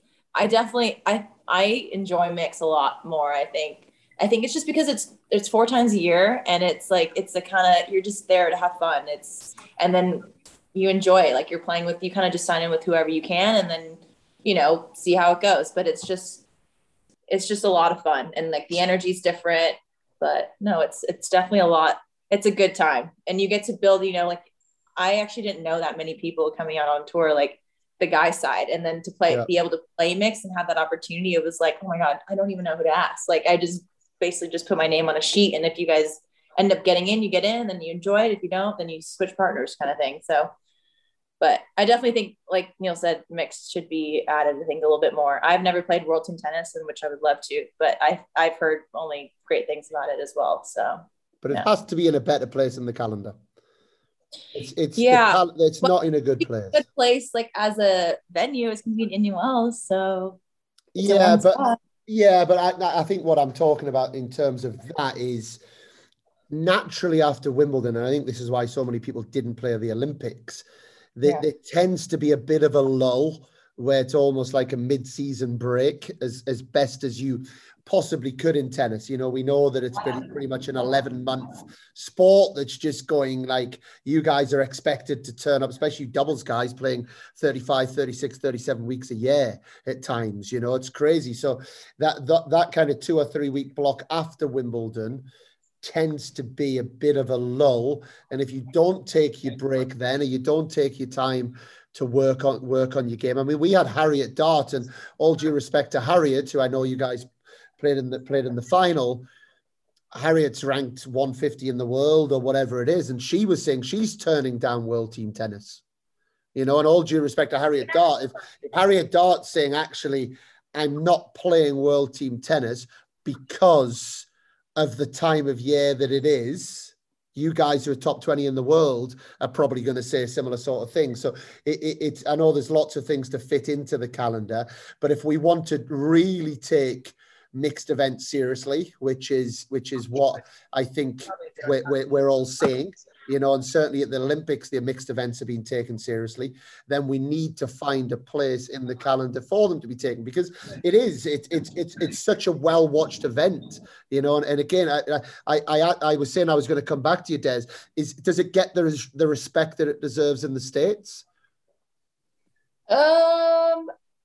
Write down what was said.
I definitely, I I enjoy mix a lot more. I think. I think it's just because it's it's four times a year, and it's like it's the kind of you're just there to have fun. It's and then you enjoy it. Like you're playing with you kind of just sign in with whoever you can, and then you know, see how it goes. But it's just it's just a lot of fun and like the energy's different. But no, it's it's definitely a lot. It's a good time. And you get to build, you know, like I actually didn't know that many people coming out on tour, like the guy side. And then to play, yeah. be able to play mix and have that opportunity, it was like, oh my God, I don't even know who to ask. Like I just basically just put my name on a sheet. And if you guys end up getting in, you get in, then you enjoy it. If you don't, then you switch partners kind of thing. So but I definitely think, like Neil said, mixed should be added. I think a little bit more. I've never played world team tennis, in which I would love to, but I I've heard only great things about it as well. So, but it yeah. has to be in a better place in the calendar. It's it's yeah, cal- it's well, not in a good place. A good place, like as a venue, it's gonna be in Indian Wells, so yeah, but spot. yeah, but I I think what I'm talking about in terms of that is naturally after Wimbledon, and I think this is why so many people didn't play the Olympics there, yeah. there tends to be a bit of a lull where it's almost like a mid-season break as as best as you possibly could in tennis. You know, we know that it's been pretty much an 11 month sport that's just going like you guys are expected to turn up, especially doubles guys playing 35, 36, 37 weeks a year at times. You know, it's crazy. So that that, that kind of two or three week block after Wimbledon tends to be a bit of a lull. And if you don't take your break then, or you don't take your time to work on work on your game, I mean, we had Harriet Dart, and all due respect to Harriet, who I know you guys played in the played in the final. Harriet's ranked 150 in the world or whatever it is, and she was saying she's turning down world team tennis. You know, and all due respect to Harriet Dart, if, if Harriet Dart's saying actually, I'm not playing world team tennis because of the time of year that it is, you guys who are top 20 in the world are probably going to say a similar sort of thing. So it, it, it's, I know there's lots of things to fit into the calendar, but if we want to really take mixed events seriously, which is, which is what I think we're, we're, we're all saying, you know, and certainly at the Olympics, the mixed events are being taken seriously, then we need to find a place in the calendar for them to be taken because it is, it, it's, it's, it's such a well watched event, you know. And, and again, I, I, I, I was saying I was going to come back to you, Des. Is does it get the the respect that it deserves in the states? Um,